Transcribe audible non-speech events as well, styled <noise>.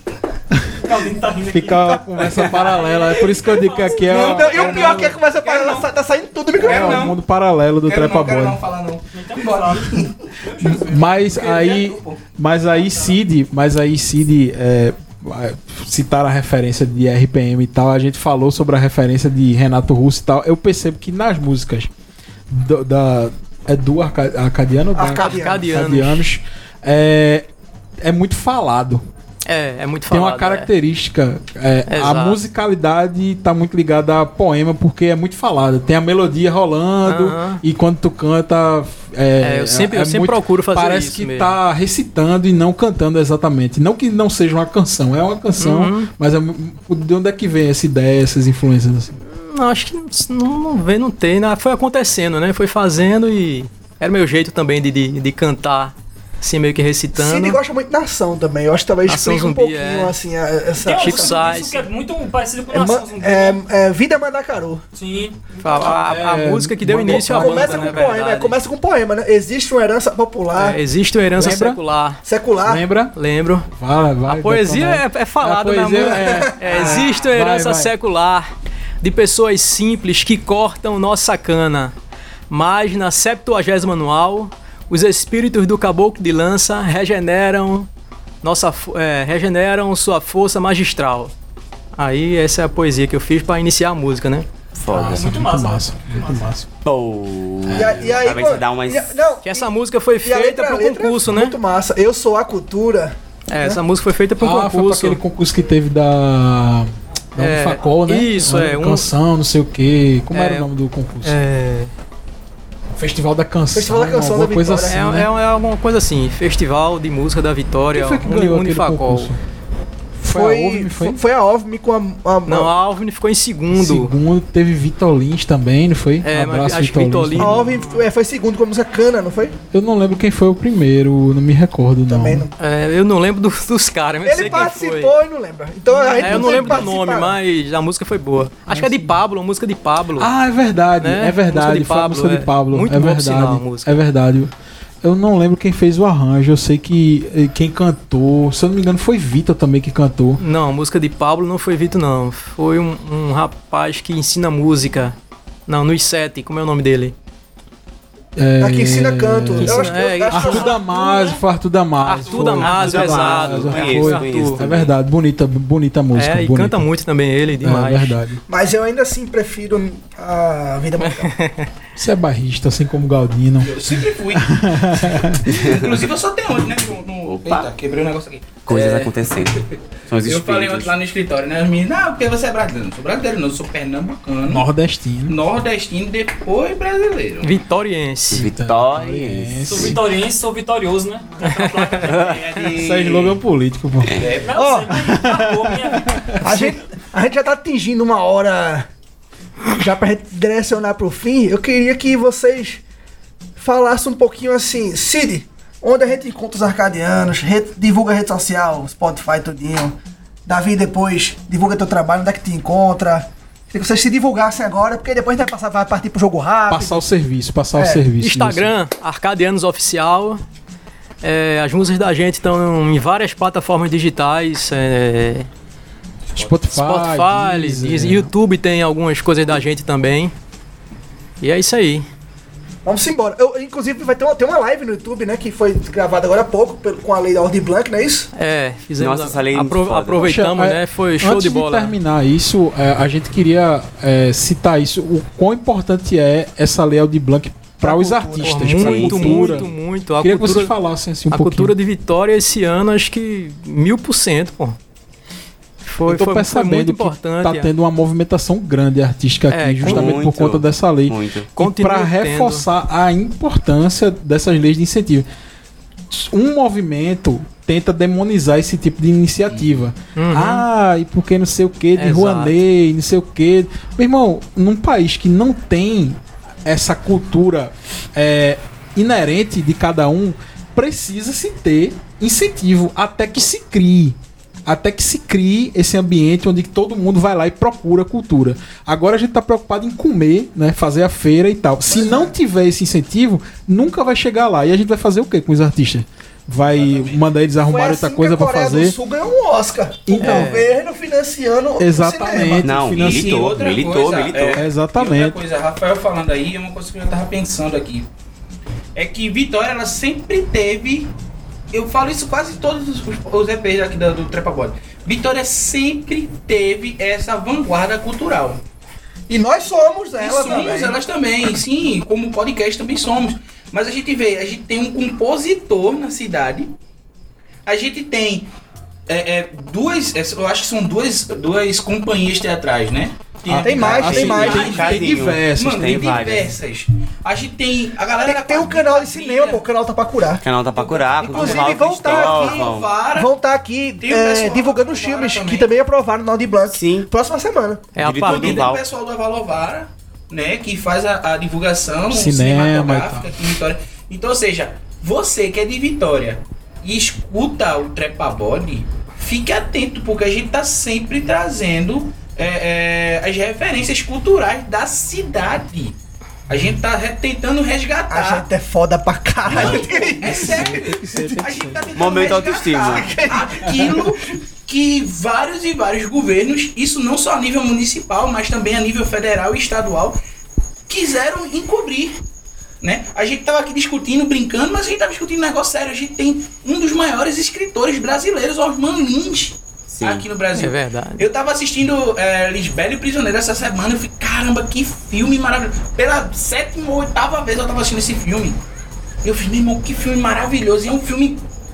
O Caldinho tá rindo aqui. Fica uma conversa paralela. É por isso que eu digo que aqui é, Não, o- não, e o pior que é que começa a Quero parar, não. sa- tá saindo tudo do é microfone. Quero o não. mundo paralelo do Quero não, Trepa quero não Bode. falar não. Então, bora. Mas é aí, mas aí Cid, mas aí Cid, é, citar a referência de RPM e tal, a gente falou sobre a referência de Renato Russo e tal. Eu percebo que nas músicas do- da é do Arca- Arcadiano, ou da- Arcadiano. Arcadianos. Arcadianos, é, é muito falado. É, é muito Tem falado. uma característica. é, a Exato. musicalidade tá muito ligada a poema, porque é muito falada. Tem a melodia rolando Aham. e quando tu canta. É, É, eu sempre- é eu sempre procuro fazer Parece isso que mesmo. tá recitando e não cantando exatamente. Não que não seja uma canção, é uma canção, Uhum. mas é mu- de onde é que vem essa ideia, essas influências assim? é. Não, acho que não, não vem, não tem. né? Foi acontecendo, né? Foi fazendo e. Era meu jeito também de, de, de cantar, assim, meio que recitando. Cine gosta muito da ação também. Eu acho que talvez Ação explique um zumbi, pouquinho, é. assim, a- essa... Tem uma Chico música do Sainz. disco que é muito parecido com É, Nação ma- Zumbi. né? é, é, Vida Mandacaru. Sim. A, a- a É, música que deu manda- início à banda, Começa com né? um poema, é, verdade. começa com um poema, né? Existe uma herança popular, É, existe uma herança Lembra? secular. secular. Lembra? Lembro. Vai, vai. A poesia detona. é, é falada A na poesia música. é- É, existe uma Vai, herança vai. secular de pessoas simples que cortam nossa cana. Mas na 70 anual, os espíritos do caboclo de lança regeneram nossa fo- é, regeneram sua força magistral. Aí essa é a poesia que eu fiz pra iniciar a música, né? Foda. Muito Muito massa. massa, muito massa. Pô. E, a- e aí... Talvez você pô, dá umas... e a- não, Que essa música foi e a feita letra- pro a letra é concurso, né? Muito massa. Eu sou a cultura. É, essa música foi feita pro né? Ah, foi pra concurso. aquele concurso que teve da. Da É, Facol, né? isso, Uma é, um- Canção, não sei o quê. Como É, era o nome do concurso? É, Festival da Canção. Festival da Canção alguma da coisa Vitória. É, assim. é, né? é alguma coisa assim, Festival de Música da Vitória, um Quem foi que Uni- ganhou aquele Unifacol. concurso? Foi, a Foi, OVNI, foi? foi, foi a OVNI com a... a- Não, a Alvin ficou em segundo. Segundo, teve Vitolins também, não foi? Um É, mas acho que Vitolins- a OVNI foi, foi segundo com a música Cana, não foi? Eu não lembro quem foi o primeiro, não me recordo, não. Também não. É, eu não lembro do- dos caras, mas eu sei Ele quem participou e não lembra. Então a foi. gente É, eu não tem lembro do participar. nome, mas a música foi boa. Acho que é de Pablo, a música de Pablo. Ah, é verdade, Né? é Música verdade. de Foi a Pablo, música é. de Pablo. Muito é bom verdade. sinal a música. É verdade. Eu não lembro quem fez o arranjo. Eu sei que eh, quem cantou, se eu não me engano, foi Vitor também que cantou. Não, a música de Pablo não foi Vito, não. Foi um, um rapaz que ensina música. Não, nos sete, como é o nome dele? É, Tá que ensina canto. Que Eu acho que ensina- eu é, acho que- né? Arthur Damasio, foi Arthur Damasio. Arthur foi. Damasio, Arthur exato. Damasio, É, conheço, foi conheço. Arthur. É verdade, bonita, bonita a música. É, e bonita. canta muito também ele, demais. É verdade. Mas eu ainda assim prefiro a vida musical. Você é barrista, assim como Galdino. Eu sempre <laughs> fui. Inclusive eu só tenho ontem, né? No, no... Opa. Eita, quebrei um negócio aqui. Coisas É, acontecendo. São os Eu falei espíritos. ontem lá no escritório, né? As meninas, ah, porque você é brasileiro. Não sou brasileiro, não. Eu sou pernambucano, Nordestino. nordestino, depois brasileiro. Vitoriense. Vitoriense. Sou Vitoriense. vitoriense, sou vitorioso, né? Aquela placa <laughs> de- Isso é slogan político, pô. É. Não sei, mas marcou minha É. vida. A gente, a gente já tá atingindo uma hora já pra gente direcionar pro fim. Eu queria que vocês falassem um pouquinho assim, Cid, onde a gente encontra os arcadianos, re- divulga a rede social, Spotify, tudinho. Davi, depois divulga teu trabalho, onde é que te encontra. Queria que vocês se divulgassem agora, porque depois a gente vai, passar, vai partir pro jogo rápido. Passar o serviço, passar É, o serviço. Instagram, Arcadianos Oficial. É, as músicas da gente estão em várias plataformas digitais. é, Nilson. Spotify, é. Spotify, Deezer. Deezer, YouTube tem algumas coisas da gente também. E é isso aí. Vamos embora. Eu, inclusive, vai ter uma, tem uma live no YouTube, né? Que foi gravada agora há pouco pelo- com a lei da Ordem Blanca, não é isso? É, fizemos. Nossa, essa lei é muito apro- foda. aproveitamos, Poxa, é, né? Foi show Antes de bola. terminar isso, é, a gente queria é, citar isso, o quão importante é essa lei Aldir Blanc para os Porra, artistas, pra muito, cultura. muito, muito. A um queria que cultura, vocês falassem assim um a pouquinho. cultura de Vitória esse ano, acho que mil por cento, pô. Foi, Eu tô foi, foi percebendo muito que importante. tá tendo uma movimentação grande artística aqui, É, com- justamente Muito, por conta dessa lei. Muito. Continua para tendo. reforçar a importância dessas leis de incentivo. Um movimento tenta demonizar esse tipo de iniciativa. Uhum. Ah, e porque não sei o que, de Exato. Rouanet, não sei o que. Meu irmão, num país que não tem essa cultura é, inerente de cada um, precisa-se ter incentivo até que se crie. Até que se crie esse ambiente onde todo mundo vai lá e procura cultura. Agora a gente está preocupado em comer, né? Fazer a feira e tal. Se não tiver esse incentivo, nunca vai chegar lá. E a gente vai fazer o quê com os artistas? Vai mandar eles arrumarem assim outra coisa para O fazer? Sul ganhou um Oscar. Então. o governo financiando Exatamente. o cinema. Não, financia E militou, outra militou, coisa, militou. é, É, E outra exatamente. coisa, Rafael falando aí, é uma coisa que eu já tava pensando aqui. É que Vitória, ela sempre teve. Eu falo isso quase em todos os, os EPs aqui da- do Trepa Body. Vitória sempre teve essa vanguarda cultural. E nós somos E ela somos também. elas também, sim, como podcast também somos. Mas a gente vê, a gente tem um compositor na cidade, a gente tem é, é, duas, é, eu acho que são duas, duas companhias teatrais, né? Ah, tem mais, a- tem mais. Assim, Tem, tem diversas. Mano, tem, tem várias. diversas. A gente tem. A galera Tem, tem um canal de cinema, pô, o canal tá pra curar. O canal tá pra curar, com Inclusive, Cristóvão, tá vão estar aqui, Cristóvão. Vara. Vão estar aqui Tem o é, pessoal divulgando da os filmes Vara que também. também aprovaram no Audi Blanc. Sim. Próxima semana. É a Diretor do partir Tipo, Tem Val. o pessoal da Valovara, né? Que faz a, a divulgação Cinema cinematográfica aqui em Vitória. Então, ou seja, você que é de Vitória e escuta o Trepa Body, fique atento, porque a gente tá sempre trazendo é, é, as referências culturais da cidade. A gente tá re- tentando A resgatar. gente é foda pra caralho. <laughs> É sério. A gente tá tentando Momento resgatar autoestima. Aquilo que vários e vários governos, isso não só a nível municipal, mas também a nível federal e estadual, quiseram encobrir. Né? A gente tava aqui discutindo, brincando, mas a gente tava discutindo um negócio sério. A gente tem um dos maiores escritores brasileiros, Osman Lins, Sim. aqui no Brasil. É verdade. Eu tava assistindo é, Lisbela e o Prisioneiro essa semana. Eu falei, caramba, que filme maravilhoso. Pela sétima ou oitava vez eu tava assistindo esse filme. Eu falei, meu irmão, que filme maravilhoso. E é um filme